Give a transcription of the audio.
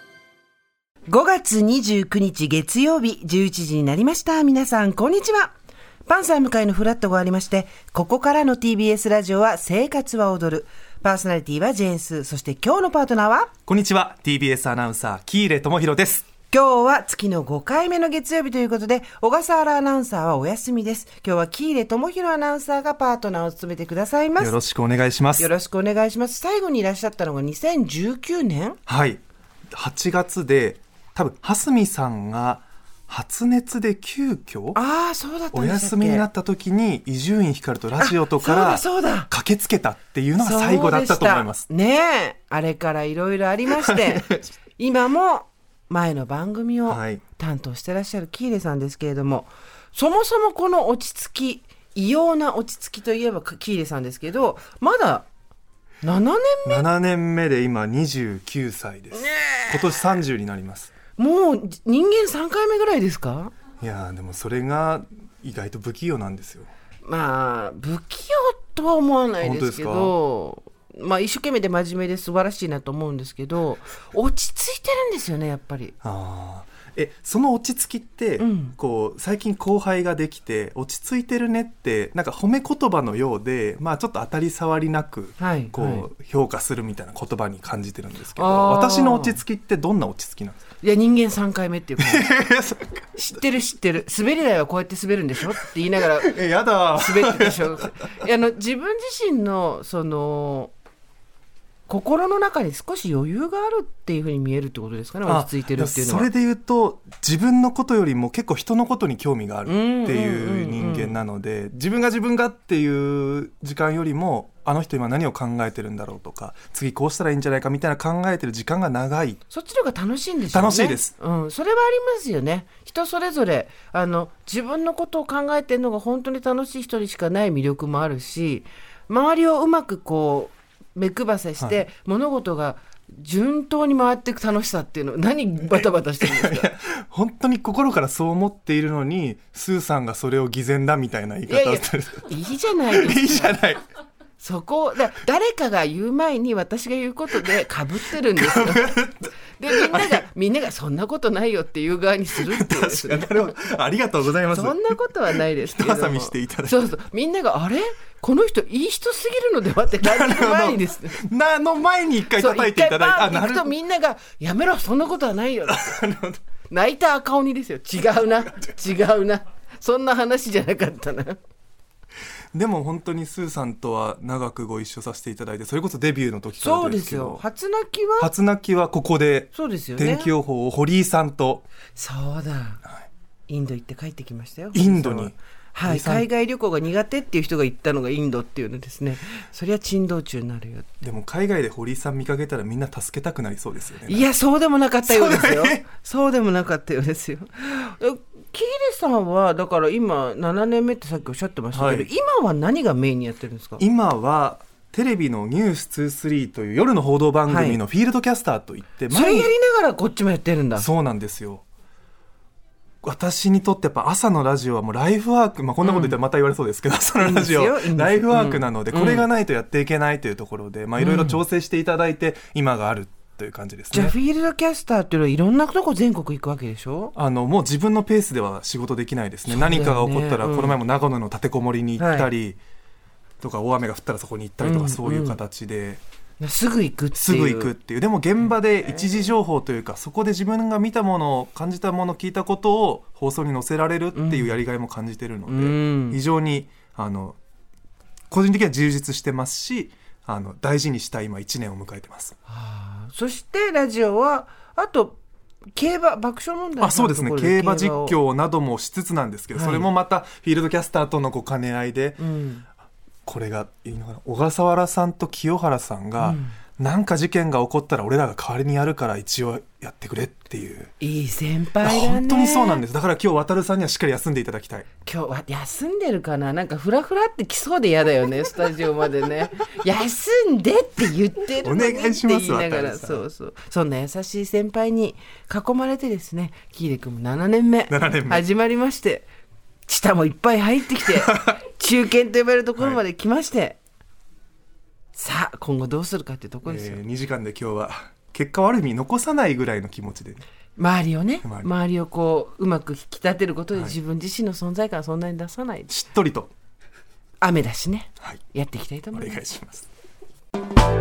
月29日月曜日11時になりました。皆さん、こんにちは。パンサー向かいのフラットがありまして、ここからの TBS ラジオは生活は踊る。パーソナリティはジェーンスー。そして今日のパートナーはこんにちは TBS アナウンサー喜入智弘です今日は月の5回目の月曜日ということで、小笠原アナウンサーはお休みです。今日は喜入智弘アナウンサーがパートナーを務めてくださいます。よろしくお願いしますよろしくお願いします。最後にいらっしゃったのが2019年はい8月で多分蓮見さんが発熱で急遽ああ、そうだったんおでしたっけ休みになった時に伊集院光とラジオとかあらそうだそうだ駆けつけたっていうのが最後だったと思いますそうでしたねえ、あれからいろいろありま して、今も前の番組をはい担当してらっしゃる喜入さんですけれども、そもそもこの落ち着き、異様な落ち着きといえば喜入さんですけど、まだ7年7年目で今29歳です、今年30になります目、もう人間3回目ぐらいですかいやーでもそれが意外と不器用なんですよまあ、不器用とは思わないですけど、まあ一生懸命で真面目で素晴らしいなと思うんですけど、落ち着いてるんですよね、やっぱり。あーえその落ち着きって、うんこう最近後輩ができて「落ち着いてるね」ってなんか褒め言葉のようで、まあ、ちょっと当たり障りなく、はいこうはい評価するみたいな言葉に感じてるんですけどあー私の落ち着きってどんな落ち着きなんですかいや、人間3回目っていうか、 えそっか知ってる知ってる。滑り台はこうやって滑るんでしょって言いながらえやだー滑ってるでしょ。いやあの、自分自身の、その、心の中に少し余裕があるっていうふうに見えるってことですかね、落ち着いてるっていうのあは。だからそれで言うと自分のことよりも結構人のことに興味があるっていううんうんうんうん人間なので自分が自分がっていう時間よりもあの人今何を考えてるんだろうとか次こうしたらいいんじゃないかみたいな考えてる時間が長いそっちの方が楽しいんでしょうね。楽しいです。うん、それはありますよね。人それぞれ、あの、自分のことを考えてるのが本当に楽しい人にしかない魅力もあるし、周りをうまくこう、目配せして、はい物事が順当に回っていく楽しさっていうの、何バタバタしてるんで すか本当に心からそう思っているのにスーさんがそれを偽善だみたいな言いいやい方やをしてるいいじゃないですか。いいじゃないそこをだ誰かが言う前に私が言うことでかぶってるんですよ。で、みんなが、みんながそんなことないよっていう側にするっていうです確かねになるほどありがとうございますそんなことはないですけれども。一挟みしていただいてそうそう。みんなが、あれこの人いい人すぎるのではって感じる前にですね。なの前に一回叩いていただいてそうあ一回バーンなって行るくとみんなが、やめろ、そんなことはない よ。泣いた赤鬼ですよ。違うな、違うな。そんな話じゃなかったな。でも本当にスーさんとは長くご一緒させていただいてそれこそデビューの時からそうでですすけよど。初泣きは、初泣きはここでそうですよね。天気予報を堀井さんとそうだ、インド行って帰ってきましたよインドにはい、さん海外旅行が苦手っていう人が行ったのがインドっていうのですねそりゃ珍道中になるよでも海外で堀井さん見かけたらみんな助けたくなりそうですよねいやそうでもなかったようですよそうそう,、だねでもなかったようですよえ喜入さんはだから今7年目ってさっきおっしゃってましたけど、はい今は何がメインにやってるんですか今はテレビの「ニュース2 3という夜の報道番組のフィールドキャスターといってそれにやりながらこっちもやってるんだそうなんですよ私にとってやっぱ朝のラジオはもうライフワーク、まあ、こんなこと言ったらまた言われそうですけど、朝のラジいいんですよいいオんですよライフワークなので、うんこれがないとやっていけないというところでまあいろいろ調整していただいて今があるという感じですじゃあねフ。ィールドキャスターっていうのはいろんなとこ全国行くわけでしょあのもう自分のペースでは仕事できないですねそうだよね何かが起こったら、うんこの前も長野の立てこもりに行ったり、とか大雨が降ったらそこに行ったりとか、うんそういう形ですぐ行くっていうすぐ行くっていうでも現場で一時情報というかそこで自分が見たもの感じたもの聞いたことを放送に載せられるっていうやりがいも感じてるので、うん非常にあの個人的には充実してますしあの大事にした今1年を迎えてます。そしてラジオはあと競馬爆笑問題あそうですねのところ競馬実を況などもしつつなんですけど、はいそれもまたフィールドキャスターとのご兼ね合いで、うんこれがいいのかな小笠原さんと清原さんが、なんか事件が起こったら俺らが代わりにやるから一応やってくれっていう。いい先輩だね本当にそうなんですすだから今日渡るさんにはしっかり休んでいただきたい今日は休んでるかななんかフラフラって来そうで嫌だよ ねスタジオまでね休んでって言ってるのにお願いしますって言いなが渡らさんそうそうそんな優しい先輩に囲まれてですね喜入君も7年目7年目始まりまして下もいっぱい入って きて中堅と呼ばれるところまで来まして、さあ今後どうするかってとこえですよ、ー、2時間で今日は結果をある意味残さないぐらいの気持ちで、ね、周りをね周り周りをこううまく引き立てることではい自分自身の存在感をそんなに出さない、しっとりと、雨だしねはい、やっていきたいとお思い願ますいします。